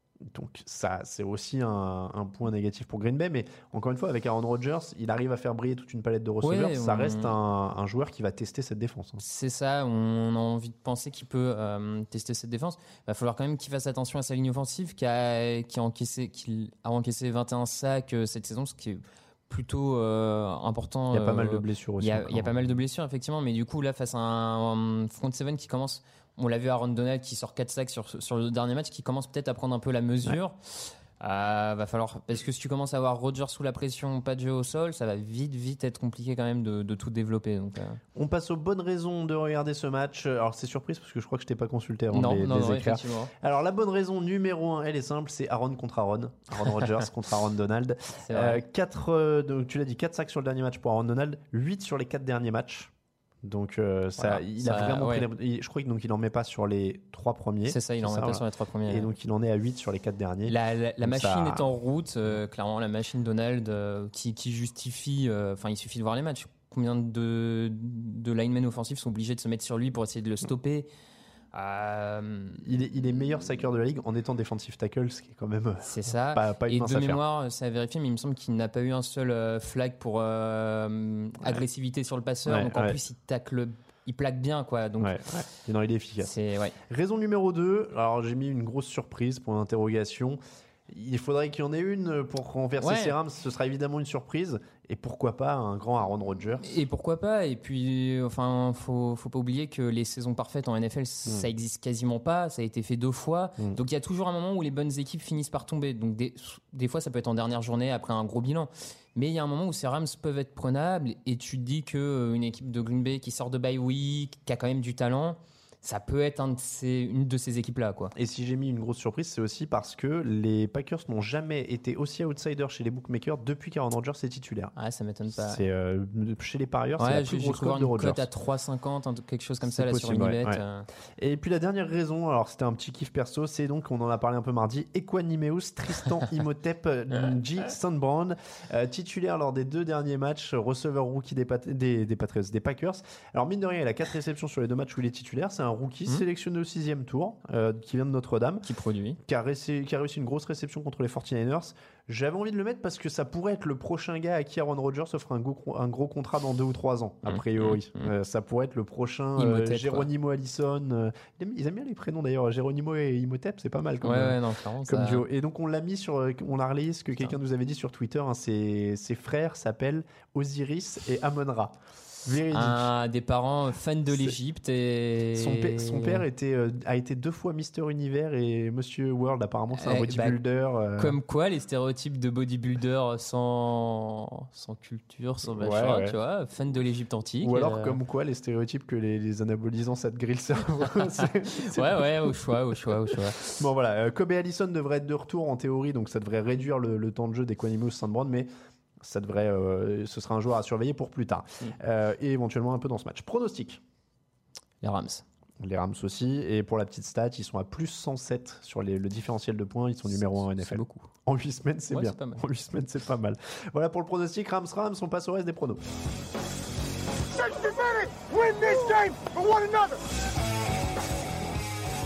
Donc, ça, c'est aussi un, un point négatif pour Green Bay. Mais encore une fois, avec Aaron Rodgers, il arrive à faire briller toute une palette de receveurs. Ouais, ça on- reste un, un joueur qui va tester cette défense. hein. C'est ça, on a envie de penser qu'il peut euh, tester cette défense. Il va falloir quand même qu'il fasse attention à sa ligne offensive qui a, qui a, encaissé, qui a encaissé 21 sacs euh, cette saison, ce qui est plutôt euh, important. Il y a pas mal de blessures Il aussi. y, a, encore. il y a pas mal de blessures, effectivement, mais du coup, là, face à un, un front seven qui commence, on l'a vu Aaron Donald qui sort 4 sacs sur, sur le dernier match, qui commence peut-être à prendre un peu la mesure. Euh, va falloir parce que si tu commences à avoir Roger sous la pression, pas de jeu au sol, ça va vite vite être compliqué quand même de, de tout développer. Donc, euh, On passe aux bonnes raisons de regarder ce match. Alors, c'est surprise parce que je crois que je t'ai pas consulté avant non, de les, non, les non, effectivement. Alors la bonne raison numéro un, elle est simple, c'est Aaron contre Aaron. Aaron Rodgers contre Aaron Donald. Euh, euh, donc, tu l'as dit, 4 sacs sur le dernier match pour Aaron Donald, 8 sur les 4 derniers matchs. Donc euh, ça, Voilà, il ça, a vraiment ouais. pris il- Je crois que donc il en met pas sur les 3 premiers. C'est ça, il en met pas voilà. sur les trois premiers. Et donc il en est à 8 sur les 4 derniers. la, la- la machine ça- est en route, euh, clairement, la machine Donald euh, qui, qui justifie. Enfin, il suffit de voir les matchs. Combien de, de linemen offensifs sont obligés de se mettre sur lui pour essayer de le stopper? Euh, Il, est, il est meilleur saqueur de la ligue en étant defensive tackle, ce qui est quand même euh, C'est ça. pas, pas une Et de mémoire, c'est à vérifier, mais il me semble qu'il n'a pas eu un seul euh, flag pour euh, agressivité sur le passeur. Ouais, donc en ouais. plus, il tacle, il plaque bien, quoi. Donc Ouais, ouais. Non, il est efficace. c'est ouais. Raison numéro 2, alors j'ai mis une grosse surprise pour l'interrogation. Il faudrait qu'il y en ait une pour renverser Ouais. ces Rams, ce sera évidemment une surprise. Et pourquoi pas un grand Aaron Rodgers? Et pourquoi pas? Et puis, enfin, faut, faut pas oublier que les saisons parfaites en NFL, ça existe quasiment pas. Ça a été fait deux fois. Mm. Donc, il y a toujours un moment où les bonnes équipes finissent par tomber. Donc, des, des fois, ça peut être en dernière journée après un gros bilan. Mais il y a un moment où ces Rams peuvent être prenables et tu te dis que euh, une équipe de Green Bay qui sort de bye week, qui a quand même du talent, ça peut être un de ces, une de ces équipes-là, quoi. Et si j'ai mis une grosse surprise, c'est aussi parce que les Packers n'ont jamais été aussi outsiders chez les bookmakers depuis qu'Aaron Rodgers est titulaire. Ah, ça m'étonne pas. C'est euh, chez les parieurs, c'est Ouais, la j'ai plus grosse cote de Rodgers. cote à 3,50, un truc- quelque chose comme C'est ça, là, sur une ouais, euh. Et puis la dernière raison, alors c'était un petit kiff perso, c'est donc, on en a parlé un peu mardi, Equanimeus Tristan Imhotep G. Sunbrown, euh, titulaire lors des deux derniers matchs, receveur rookie des, Pat- des, des Patriots, des Packers. Alors mine de rien, il a quatre réceptions sur les deux matchs où il est titulaire, c'est un rookie Mhm. sélectionné au sixième tour, euh, qui vient de Notre-Dame, Qui produit. qui a, réussi, qui a réussi une grosse réception contre les 49ers. J'avais envie de le mettre parce que ça pourrait être le prochain gars à qui Aaron Rodgers offre un gros, un gros contrat dans deux ou trois ans, a Mhm. priori. Mhm. Euh, ça pourrait être le prochain euh, Allison. euh, ils, aiment, bien les prénoms d'ailleurs, Geronimo et Imhotep, c'est pas mal quand Ouais, non, clairement. Comme ça- duo. Et donc on l'a mis sur, on a relayé ce que quelqu'un nous avait dit sur Twitter. hein, ses, ses frères s'appellent Osiris et Amon-Ra. Véridique. Un des parents fans de l'Égypte et. Son, père était, euh, a été deux fois Mister Univers et Monsieur World. Apparemment, c'est un Eh, bodybuilder. euh, Comme quoi, les stéréotypes de bodybuilder sans, sans culture, sans machin, ouais. tu vois, fan de l'Égypte antique. Ou alors, euh, comme quoi, les stéréotypes que les, les anabolisants, ça te grille le cerveau. Ouais, ouais, au choix, au choix, au choix. Bon, voilà. Kobe Allison devrait être de retour en théorie, donc ça devrait réduire le, le temps de jeu d'Equanimous Sandbrand, mais ça devrait, euh, ce sera un joueur à surveiller pour plus tard. Mm. Euh, et éventuellement un peu dans ce match. Pronostic. Les Rams. Les Rams aussi. Et pour la petite stat, ils sont à plus 107 sur les- le différentiel de points. Ils sont numéro 1 en NFL. beaucoup. En 8 semaines, c'est Ouais, bien. c'est pas mal. En 8 semaines, c'est pas mal. Voilà pour le pronostic. Rams, Rams, on passe au reste des pronos. Win this game for one another.